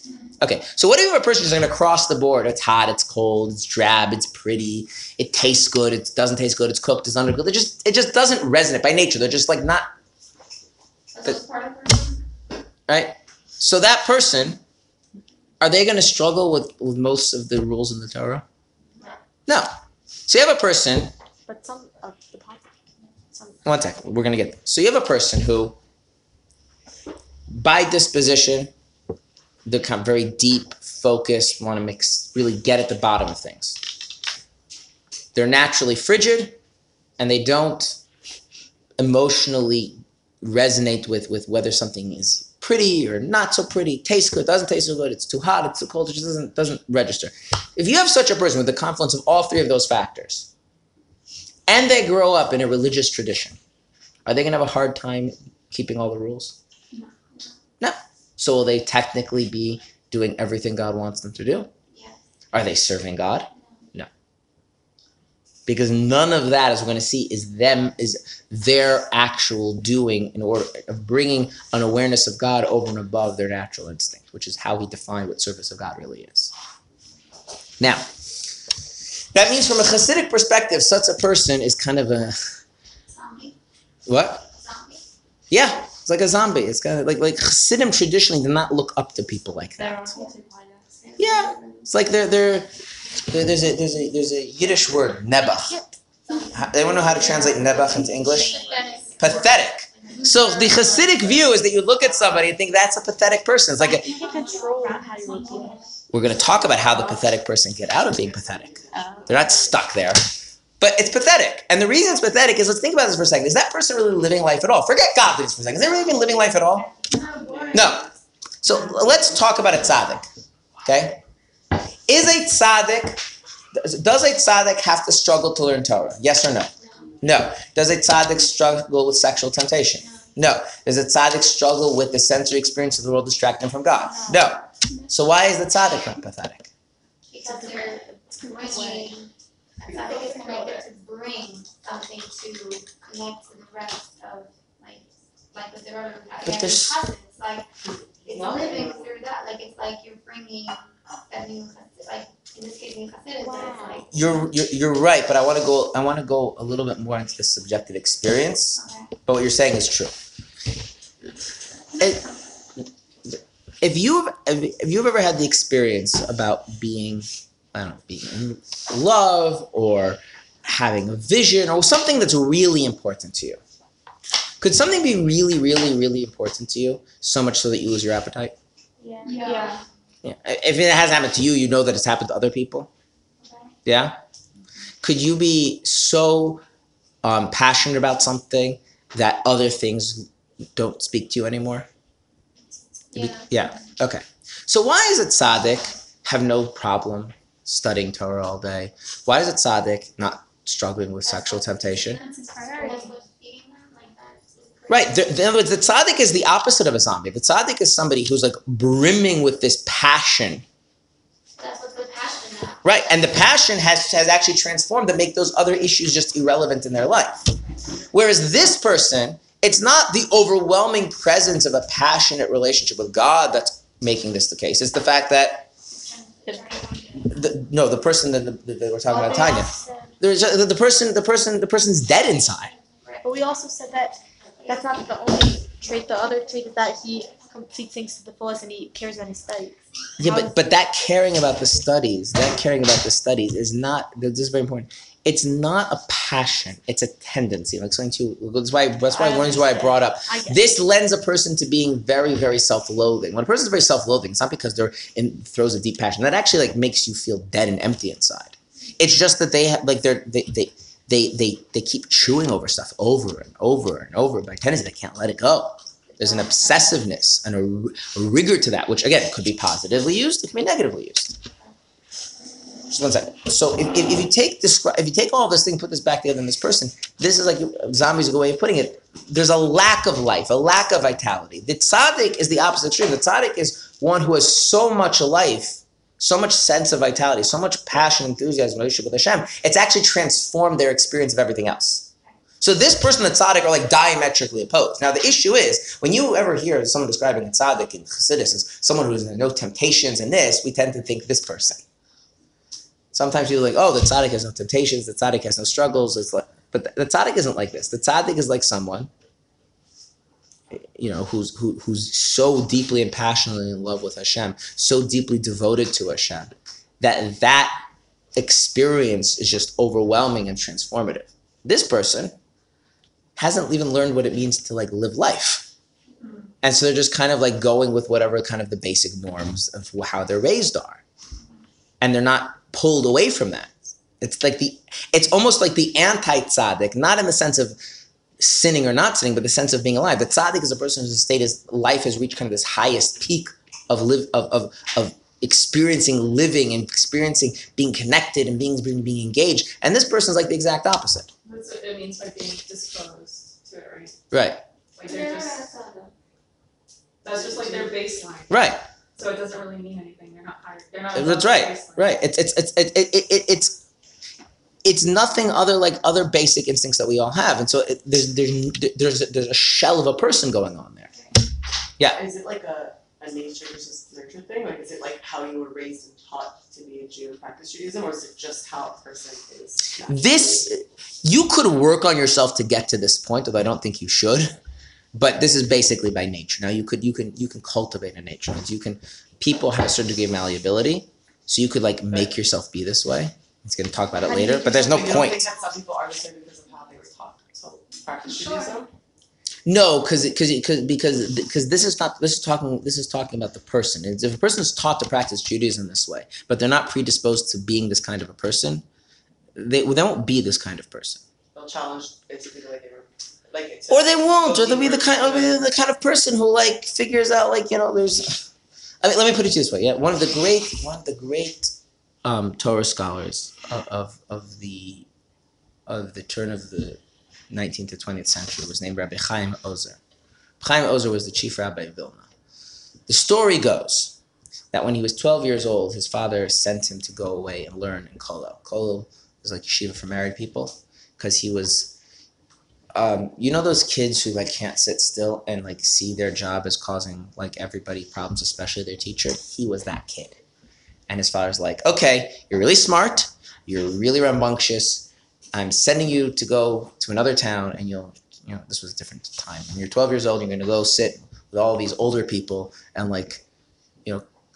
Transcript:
Okay, so what if a person is going to cross the board? It's hot, it's cold, it's drab, it's pretty, it tastes good, it doesn't taste good, it's cooked, it's undercooked. It just it just doesn't resonate by nature. They're just like not That's just part of the right. So that person, are they going to struggle with with most of the rules in the Torah? No. So you have a person But some of the pop. Some. One second, we're gonna get there. So you have a person who, by disposition, they're kind of very deep, focused, want to mix, really get at the bottom of things. They're naturally frigid, and they don't emotionally resonate with with whether something is pretty or not so pretty, tastes good, doesn't taste so good, it's too hot, it's too cold, it just doesn't doesn't register. If you have such a person with the confluence of all three of those factors, and they grow up in a religious tradition, are they going to have a hard time keeping all the rules? No. So will they technically be doing everything God wants them to do? Yes. Are they serving God? No. Because none of that, as we're going to see, is them is their actual doing in order of bringing an awareness of God over and above their natural instinct, which is how he defined what service of God really is. Now, that means from a Hasidic perspective, such a person is kind of a Zombie. what? Zombie. Yeah, it's like a zombie. It's kind of like like Hasidim traditionally do not look up to people like that. Yeah. It's like they're they're, there- there's a there's a there's a Yiddish word nebach. Anyone know how to translate nebach into English? Pathetic. So the Hasidic view is that you look at somebody and think that's a pathetic person. It's like a, You can control how you repeat it. we're going to talk about how the pathetic person get out of being pathetic. Uh, They're not stuck there. But it's pathetic. And the reason it's pathetic is let's think about this for a second. Is that person really living life at all? Forget godliness for a second. Is they really even living life at all? No. So let's talk about a tzaddik. Okay? Is a tzaddik, does a tzaddik have to struggle to learn Torah? Yes or no? No. Does a tzaddik struggle with sexual temptation? No. Does a tzaddik struggle with the sensory experience of the world distracting from God? No. So why is the tzaddik not pathetic? Because they're bringing, I think it's connected to bring something to connect to the rest of, like, like with their other, But their cousins, like, it's living through that, like, it's like you're bringing that new, chassid- like, in this case, new chassidus, but it's like, You're, you're you're right, but I want to go I want to go a little bit more into the subjective experience. okay. But what you're saying is true. It- if you've if you've ever had the experience about being I don't know being in love or having a vision or something that's really important to you, could something be really really really important to you so much so that you lose your appetite? yeah. Yeah. Yeah. If it has happened to you, you know that it's happened to other people. Okay. Yeah. Could you be so um, passionate about something that other things don't speak to you anymore? Be- Yeah. Yeah. Okay. So why is it tzaddik have no problem studying Torah all day? Why is it tzaddik not struggling with sexual temptation? That's his priority. That's what's feeding them, like, that's his Right. The, in other words, the tzaddik is the opposite of a zombie. The tzaddik is somebody who's like brimming with this passion. That's what's the passion. Right, and the passion has has actually transformed to make those other issues just irrelevant in their life. Whereas this person, it's not the overwhelming presence of a passionate relationship with God that's making this the case. It's the fact that the, no, the person that, that we're talking about, Tanya. There's a, the, the person, the person, the person's dead inside. But we also said that that's not the only trait. The other trait is that he completes things to the fullest and he cares about his studies. Yeah, How but but that caring about the studies, that caring about the studies is not. This is very important. It's not a passion. It's a tendency. I'm explaining to you. That's why. That's why I one is why I brought up. I This lends a person to being very, very self-loathing. When a person's very self-loathing, it's not because they're in throws a deep passion. That actually like makes you feel dead and empty inside. It's just that they have like they're they they they they, they keep chewing over stuff over and over and over by tendency. They can't let it go. There's an obsessiveness and a, a rigor to that, which again could be positively used, it can be negatively used. Just one second. So if, if, if you take this, if you take all this thing, put this back together in this person, this is like zombies a good way of putting it. There's a lack of life, a lack of vitality. The tzaddik is the opposite extreme. The tzaddik is one who has so much life, so much sense of vitality, so much passion, enthusiasm, relationship with Hashem. It's actually transformed their experience of everything else. So this person and tzaddik are like diametrically opposed. Now the issue is when you ever hear someone describing a tzaddik in Chassidus as someone who has no temptations and this, we tend to think this person. Sometimes people are like, oh, the tzaddik has no temptations, the tzaddik has no struggles. It's like, but the, tzaddik isn't like this. The tzaddik is like someone, you know, who's who, who's so deeply and passionately in love with Hashem, so deeply devoted to Hashem, that that experience is just overwhelming and transformative. This person hasn't even learned what it means to like live life. And so they're just kind of like going with whatever kind of the basic norms of how they're raised are. And they're not pulled away from that. It's like the it's almost like the anti-tzaddik, not in the sense of sinning or not sinning, but the sense of being alive. The tzaddik is a person whose state is life has reached kind of this highest peak of live of of, of experiencing living and experiencing being connected and being being, being engaged. And this person is like the exact opposite. That's what it means by being disposed to it, right? Right. Like they're just that's just like their baseline. Right. So it doesn't really mean anything. Not. They're not. That's right. Right. It's it's it's it, it, it, it, it's it's nothing other like other basic instincts that we all have, and so it, there's there's there's a, there's a shell of a person going on there, yeah. Is it like a, a nature versus nurture thing? Like, is it like how you were raised and taught to be a Jew and practice Judaism, or is it just how a person is? This you could work on yourself to get to this point, although I don't think you should. But this is basically by nature. Now you could you can you can cultivate a nature. You can people have a certain degree of malleability, so you could like make yourself be this way. He's going to talk about it How do you later, but there's no But you don't point. think that some people are this way because of how they were taught to practice Judaism? No, because because because because this is not this is talking this is talking about the person. It's- If a person is taught to practice Judaism this way, but they're not predisposed to being this kind of a person, they they won't be this kind of person, They'll challenge basically the way they were, like it's. or they won't, or they'll be the kind or the kind of person who like figures out like you know there's. I mean, let me put it to you this way. Yeah, one of the great one of the great um, Torah scholars of, of of the of the turn of the 19th to 20th century was named Rabbi Chaim Ozer. Chaim Ozer was the chief rabbi of Vilna. The story goes that when he was 12 years old, his father sent him to go away and learn in Kollel. Kollel is like yeshiva for married people because he was, um, you know, those kids who like can't sit still and like see their job as causing like everybody problems, especially their teacher. He was that kid, and his father's like, "Okay, you're really smart, you're really rambunctious. I'm sending you to go to another town, and you'll, you know, this was a different time. When you're 12 years old, you're going to go sit with all these older people and like, you know,